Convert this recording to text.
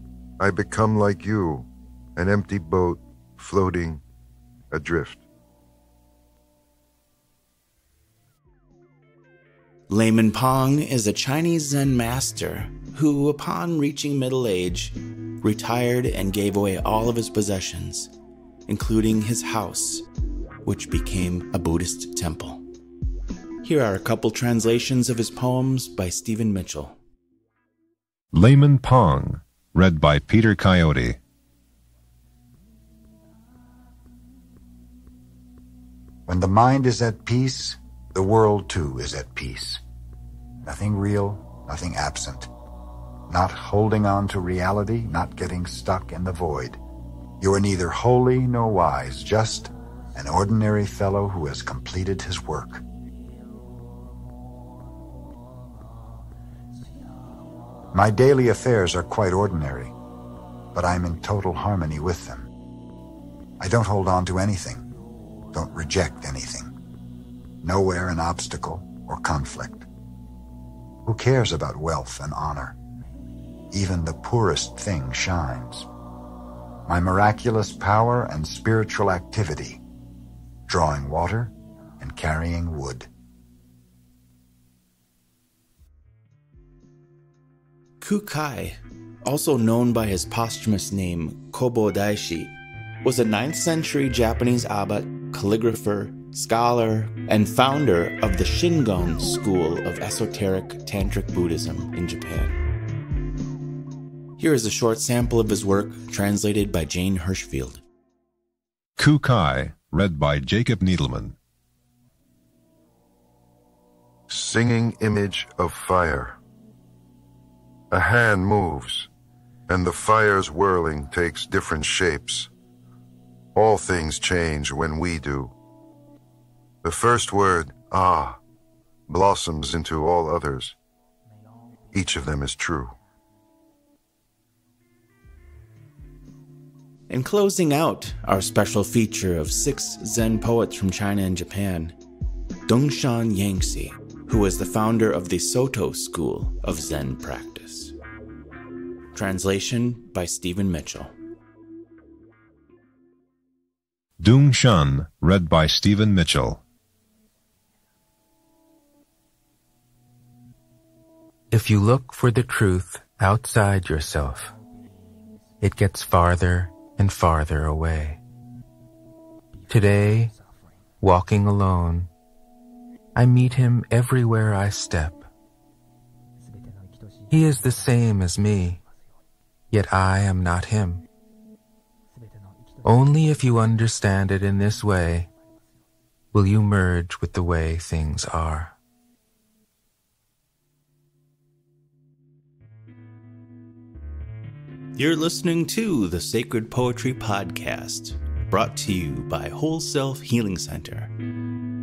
I become like you, an empty boat floating adrift. Layman Pong is a Chinese Zen master who, upon reaching middle age, retired and gave away all of his possessions, including his house, which became a Buddhist temple. Here are a couple translations of his poems by Stephen Mitchell. Layman Pong, read by Peter Coyote. When the mind is at peace, the world too is at peace. Nothing real, nothing absent. Not holding on to reality, not getting stuck in the void. You are neither holy nor wise, just an ordinary fellow who has completed his work. My daily affairs are quite ordinary, but I'm in total harmony with them. I don't hold on to anything, don't reject anything. Nowhere an obstacle or conflict. Who cares about wealth and honor? Even the poorest thing shines. My miraculous power and spiritual activity, drawing water and carrying wood. Kukai, also known by his posthumous name Kobo Daishi, was a 9th century Japanese abbot, calligrapher, scholar, and founder of the Shingon school of esoteric tantric Buddhism in Japan. Here is a short sample of his work translated by Jane Hirshfield. Kukai, read by Jacob Needleman. Singing image of fire. A hand moves, and the fire's whirling takes different shapes. All things change when we do. The first word, ah, blossoms into all others. Each of them is true. In closing out our special feature of six Zen poets from China and Japan, Dongshan Liangjie, who was the founder of the Soto school of Zen practice. Translation by Stephen Mitchell. Dung Shan, read by Stephen Mitchell. If you look for the truth outside yourself, it gets farther and farther away. Today, walking alone, I meet him everywhere I step. He is the same as me, yet I am not him. Only if you understand it in this way will you merge with the way things are. You're listening to the Sacred Poetry Podcast, brought to you by Whole Self Healing Center.